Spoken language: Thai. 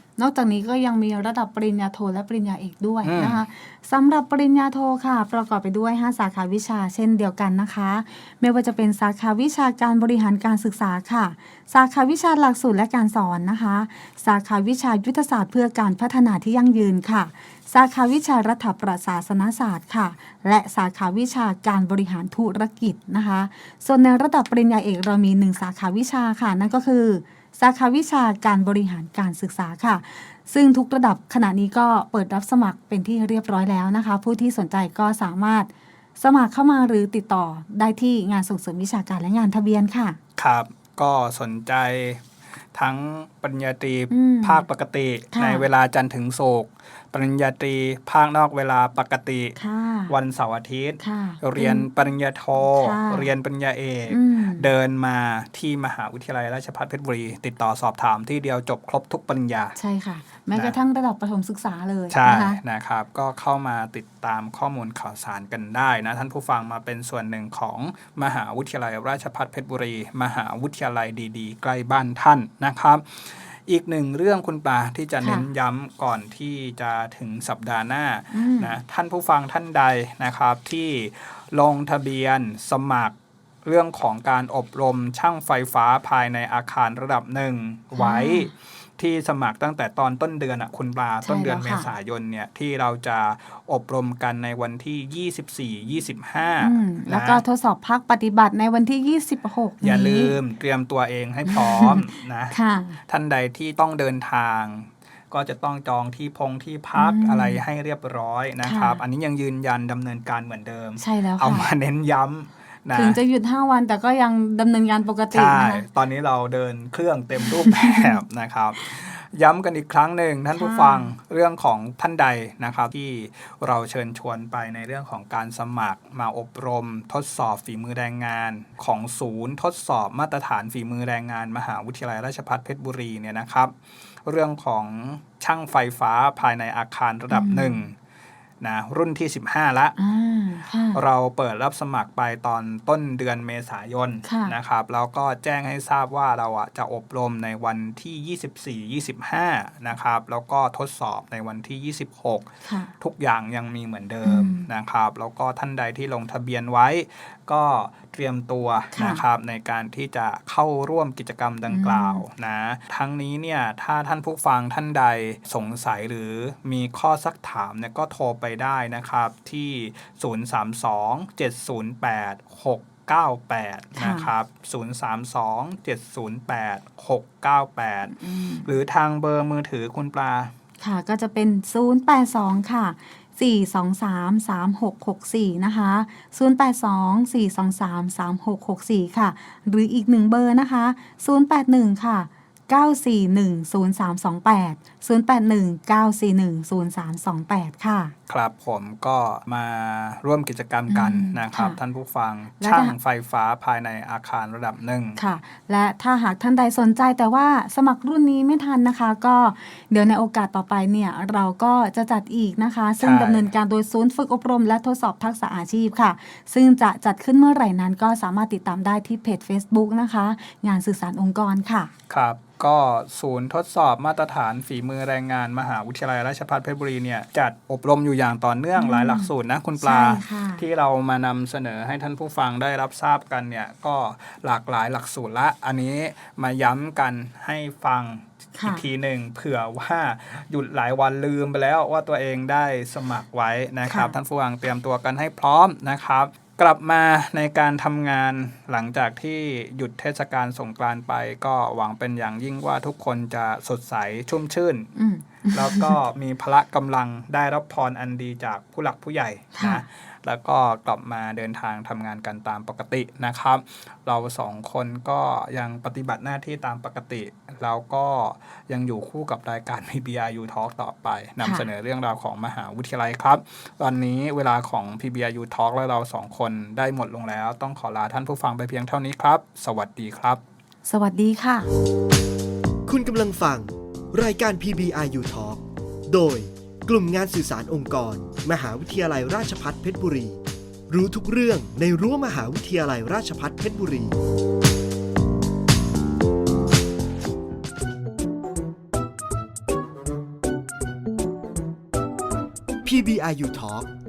นอกจากนี้ก็ยังมีระดับปริญญาโทและปริญญาเอกด้วยอืมนะคะสำหรับปริญญาโทค่ะ ประกอบไปด้วย 5 สาขาวิชาเช่นเดียวกันนะคะ ไม่ว่าจะเป็นสาขาวิชาการบริหารการศึกษาค่ะ สาขาวิชาหลักสูตรและการสอนนะคะ สาขาวิชายุทธศาสตร์เพื่อการพัฒนาที่ยั่งยืนค่ะ สาขาวิชารัฐประศาสนศาสตร์ค่ะ และสาขาวิชาการบริหารธุรกิจนะคะ ส่วนในระดับปริญญาเอกเรามีหนึ่งสาขาวิชาค่ะ นั่นก็คือ สาขาวิชาการบริหารการศึกษาค่ะ ซึ่งทุกระดับขณะนี้ก็เปิดรับสมัครเป็นที่เรียบร้อยแล้วนะคะ ผู้ที่สนใจก็สามารถสมัครเข้ามาหรือติดต่อได้ที่งานส่งเสริมวิชาการและงานทะเบียนค่ะ ครับ ก็สนใจทั้งปริญญาตรีอืมภาคปกติค่ะในเวลาจันทร์ถึงศุกร์ปริญญาตรีภาคนอกเวลาปกติค่ะวันเสาร์อาทิตย์ค่ะเรียนปริญญาโทค่ะเรียนปริญญาเอกอืมเดินมาที่มหาวิทยาลัยราชภัฏเพชรบุรี ติดต่อสอบถามที่เดียวจบครบทุกปริญญา ใช่ค่ะ แม้กระทั่งระดับประถมศึกษาเลยใช่นะคะนะครับ ก็เข้ามาติดตามข้อมูลข่าวสารกันได้นะ ท่านผู้ฟังมาเป็นส่วนหนึ่งของมหาวิทยาลัยราชภัฏเพชรบุรี มหาวิทยาลัยดี ๆ ใกล้บ้านท่านนะครับ อีกหนึ่งเรื่องคุณปลาที่จะค่ะเน้นย้ำก่อนที่จะถึงสัปดาห์หน้าอืมนะท่านผู้ฟังท่านใดนะครับที่ลงทะเบียนสมัครเรื่องของการอบรมช่างไฟฟ้าภายในอาคารระดับหนึ่งไว้ ที่สมัครตั้งแต่ตอนต้นเดือนอะคุณปลาใช่ต้นเดือนแล้วเมค่ะษายนเนี่ยที่เราจะอบรมกันในวันที่ 24อืม25 แล้วนะก็ทดสอบภาคปฏิบัติในวันที่ 26 อย่านี้ลืมเตรียมตัวเองให้พร้อมนะค่ะท่านใดที่ต้องเดินทางก็จะต้องจองที่พงที่พักอืมอะไรให้เรียบร้อยนะครับค่ะอันนี้ยังยืนยันดำเนินการเหมือนเดิม ใช่แล้วเอาค่ะมาเน้นย้ำ นะถึงจะหยุด 5 วันแต่ก็ยังดำเนินงานปกติใช่นะคะตอนนี้เราเดินเครื่องเต็มรูปแบบนะครับย้ำกันอีกครั้งหนึ่งท่านผู้ค่ะฟังเรื่องของท่านใดนะครับ ที่เราเชิญชวนไปในเรื่องของการสมัครมาอบรม ทดสอบฝีมือแรงงาน ของศูนย์ ทดสอบมาตรฐานฝีมือแรงงาน มหาวิทยาลัยราชภัฏเพชรบุรีเนี่ยนะครับ เรื่องของช่างไฟฟ้าภายในอาคารระดับอืมหนึ่ง นะรุ่นที่ 15ละอ่าค่ะเราเปิดรับสมัครไปตอนต้นเดือนเมษายนค่ะนะครับ แล้วก็แจ้งให้ทราบว่าเราอะจะอบรมในวันที่ 24-25 นะครับ แล้วก็ทดสอบในวันที่ 26ค่ะทุกอย่างยังมีเหมือนเดิมอืมนะครับ แล้วก็ท่านใดที่ลงทะเบียนไว้ก็เตรียมตัวค่ะนะครับในการที่จะเข้าร่วมกิจกรรมดังกล่าวนะทั้งนี้เนี่ยถ้าท่านผู้ฟังท่านใดสงสัยหรือมีข้อสักถามเนี่ยก็โทรไปได้นะครับที่ 032 708 698นะครับ 032 708 698อืมหรือทางเบอร์มือถือคุณปลา ค่ะ ก็จะเป็น 082 ค่ะ 423 3664 นะคะ 082 423 3664 ค่ะ หรืออีกหนึ่งเบอร์นะคะ 081 ค่ะ941 0328 081 941 0328 ค่ะ ครับผมก็มาร่วมกิจกรรมกันอืมนะครับค่ะท่านผู้ฟังแล้วช่างถ้าไฟฟ้าภายในอาคารระดับหนึ่งค่ะ และถ้าหากท่านใดสนใจแต่ว่าสมัครรุ่นนี้ไม่ทันนะคะ ก็เดี๋ยวในโอกาสต่อไปเนี่ยเราก็จะจัดอีกนะคะ ซึ่งใช่ดำเนินการโดยศูนย์ฝึกอบรม และทดสอบทักษะอาชีพค่ะ ซึ่งจะจัดขึ้นเมื่อไหร่นั้นก็สามารถติดตามได้ที่เพจ Facebook นะคะ งานสื่อสารองค์กรค่ะครับก็ศูนย์ทดสอบมาตรฐานฝีมือแรงงานมหาวิทยาลัยราชภัฏเพชรบุรีเนี่ยจัดอบรมอยู่อย่างต่อเนื่องอืมหลายหลักสูตรนะคุณปลาใช่ค่ะที่เรามานำเสนอให้ท่านผู้ฟังได้รับทราบกันเนี่ยก็หลากหลายหลักสูตรละ อันนี้มาย้ำกันให้ฟังค่ะอีกทีหนึ่งเผื่อว่าหยุดหลายวันลืมไปแล้วว่าตัวเองได้สมัครไว้นะครับค่ะท่านผู้ฟังเตรียมตัวกันให้พร้อมนะครับ กลับมาในการทำงานหลังจากที่หยุดเทศกาลสงกรานต์ไป ก็หวังเป็นอย่างยิ่งว่าทุกคนจะสดใสชุ่มชื่นอืมแล้วก็มีพละกำลังได้รับพรอันดีจากผู้หลักผู้ใหญ่ค่ะนะ แล้วก็กลับมาเดินทางทำงานกันตามปกตินะครับ เราสองคนก็ยังปฏิบัติหน้าที่ตามปกติ แล้วก็ยังอยู่คู่กับรายการ PBRU Talk ต่อไปนำเสนอเรื่องราวของมหาวิทยาลัยครับวันนี้เวลาของ PBRU Talk และเราสองคนได้หมดลงแล้ว ต้องขอลาท่านผู้ฟังไปเพียงเท่านี้ครับ สวัสดีครับ สวัสดีค่ะ คุณกำลังฟัง รายการ PBRU Talk โดย กลุ่มงานสื่อสารองค์กร มหาวิทยาลัยราชภัฏเพชรบุรี รู้ทุกเรื่องในรั้วมหาวิทยาลัยราชภัฏเพชรบุรี PBRU Talk